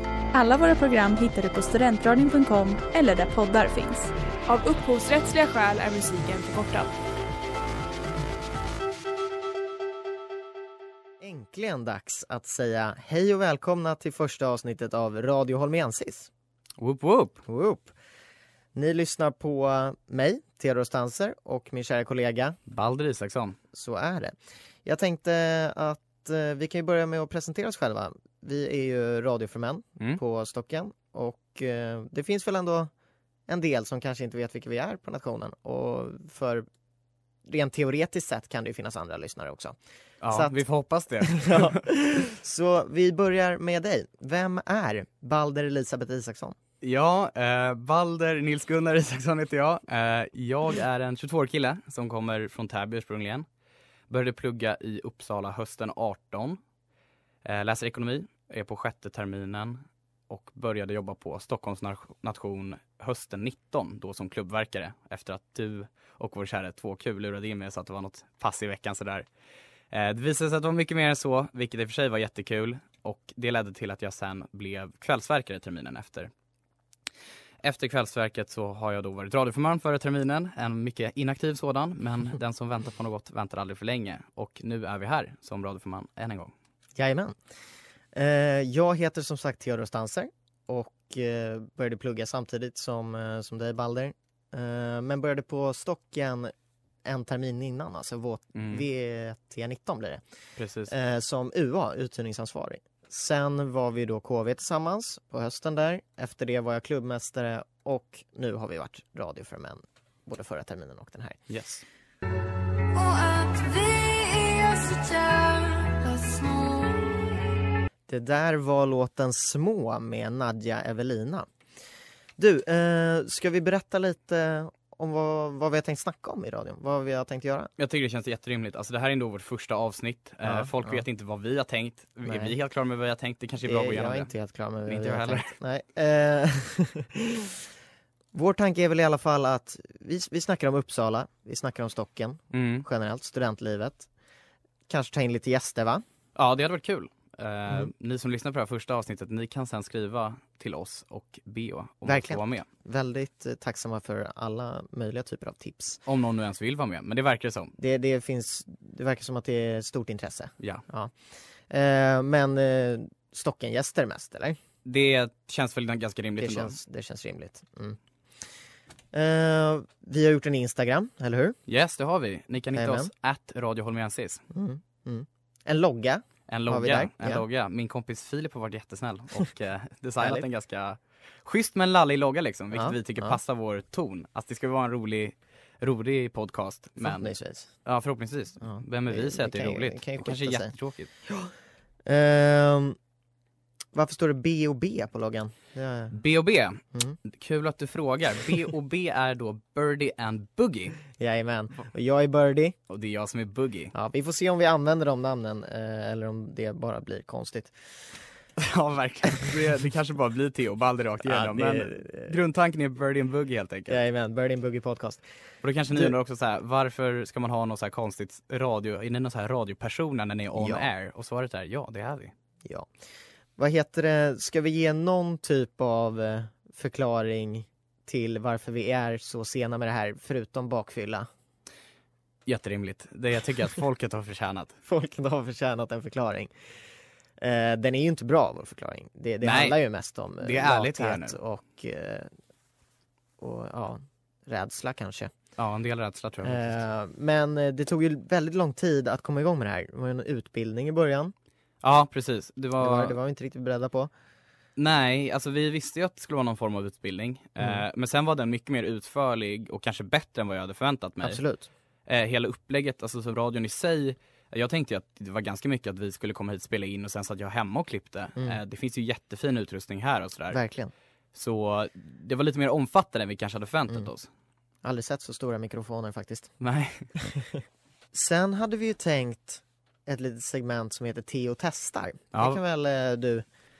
Alla våra program hittar du på studentradion.com eller där poddar finns. Av upphovsrättsliga skäl är musiken förkortad. Äntligen dags att säga hej och välkomna till första avsnittet av Radio Holmiensis. Whoop whoop! Whoop. Ni lyssnar på mig, Theodor Stanser och min kära kollega. Balder Isaksson. Så är det. Jag tänkte att eh, vi kan ju börja med att presentera oss själva. Vi är ju radioförmän Mm. på Stocken och eh, det finns väl ändå en del som kanske inte vet vilka vi är på nationen och för rent teoretiskt sett kan det ju finnas andra lyssnare också. Ja, Så att- vi får hoppas det. Ja. Så vi börjar med dig. Vem är Balder Elisabeth Isaksson? Ja, eh, Balder Nils-Gunnar Isaksson heter jag. Eh, jag är en 22-årig kille som kommer från Täby ursprungligen. Började plugga i Uppsala hösten 18. Eh, läser ekonomi, är på sjätte terminen och började jobba på Stockholms nation- hösten 19 då som klubbverkare efter att du och vår kära 2Q lurade in mig så att det var något pass i veckan sådär. Eh, det visade sig att det var mycket mer än så, vilket i och för sig var jättekul och det ledde till att jag sen blev kvällsverkare terminen efter. Efter kvällsverket så har jag då varit radioförman förra terminen, en mycket inaktiv sådan, men den som väntar på något väntar aldrig för länge. Och nu är vi här som radioförman än en gång. Jajamän. Eh, jag heter som sagt Theodor Stanser och eh, började plugga samtidigt som, eh, som dig Balder. Eh, men började på Stocken en termin innan, alltså våt, Mm, VT19 blir det, precis. eh, som UA, uthyrningsansvarig. Sen var vi då KV tillsammans på hösten där. Efter det var jag klubbmästare och nu har vi varit radioförmän både förra terminen och den här. Yes. Det där var låten Små med Nadja Evelina. Du, eh, ska vi berätta lite om vad, vad vi har tänkt snacka om i radion? Vad vi har tänkt göra? Jag tycker det känns jätterimligt. Alltså det här är ändå vårt första avsnitt. Eh, Ja, Folk ja. vet inte vad vi har tänkt. Är Nej. vi helt klara med vad vi har tänkt? Det kanske är bra att gå Eh, igenom jag är inte helt klar med Inte vad jag har heller. tänkt. Nej. Eh, Vår tanke är väl i alla fall att vi, vi snackar om Uppsala, vi snackar om Stocken Mm. generellt, studentlivet. Kanske ta in lite gäster va? Ja, det hade varit kul. Eh, Mm. Ni som lyssnar på det här första avsnittet, ni kan sen skriva till oss och be om att få vara med. Väldigt eh, tacksamma för alla möjliga typer av tips. Om någon nu ens vill vara med, men det verkar som. Det, det, finns, det verkar som att det är stort intresse. Ja. Eh, men eh, Stockengäster mest eller? Det känns väl ganska rimligt Det känns, det känns rimligt. Mm. Eh, vi har gjort en Instagram, eller hur? Yes, det har vi. Ni kan hitta Jajamän. oss at Radio Holmiensis. Mm. Mm. En logga. En logga, en Ja. logga. Min kompis Filip har varit jättesnäll och eh, designat en ganska schysst men lallig logga liksom, vilket Ja, vi tycker ja. passar vår ton. Alltså det ska vara en rolig, rolig podcast, men Förhoppningsvis. ja förhoppningsvis. Ja. Vem är vi säger att det är roligt? det kan Det kanske är jättetråkigt. Ehm, varför står det B och B på loggan? B och B, mm. kul att du frågar. B och B är då Birdie and Boogie Jajamän. Och jag är Birdie. och det är jag som är Boogie. Ja, vi får se om vi använder de namnen eh, eller om det bara blir konstigt. Ja verkligen, det, det kanske bara blir Theo Balder rakt igenom. Ja, det- men grundtanken är Birdie and Boogie helt enkelt. Jajamän, Birdie and Boogie podcast. Och då kanske ni Du- undrar också så här, varför ska man ha någon så här konstigt radio, är ni någon så här radiopersoner när ni är on Ja. air? Och svaret är ja, det är vi. Ja. Vad heter det, ska vi ge någon typ av eh, förklaring till varför vi är så sena med det här, förutom bakfylla? Jätterimligt. Det jag tycker att folket har förtjänat. Folket har förtjänat en förklaring. Eh, den är ju inte bra, vår förklaring. Det, det Nej. handlar ju mest om Det är ärligt här nu. och, eh, och ja, rädsla kanske. Ja, en del rädsla tror jag. Eh, men eh, det tog ju väldigt lång tid att komma igång med det här. Det var en utbildning i början. Ja, precis. Det Det var, var, det var vi inte riktigt beredda på. Nej, alltså vi visste ju att det skulle vara någon form av utbildning. Mm. Eh, men sen var den mycket mer utförlig och kanske bättre än vad jag hade förväntat mig. Absolut. Eh, hela upplägget, alltså så radion i sig, jag tänkte ju att det var ganska mycket att vi skulle komma hit spela in och sen satt jag hemma och klippte. Mm. Eh, det finns ju jättefin utrustning här och sådär. Verkligen. Så det var lite mer omfattande än vi kanske hade förväntat Mm. oss. Aldrig sett så stora mikrofoner faktiskt. Nej. Sen hade vi ju tänkt ett litet segment som heter Teo testar. Ja. Det kan väl eh, du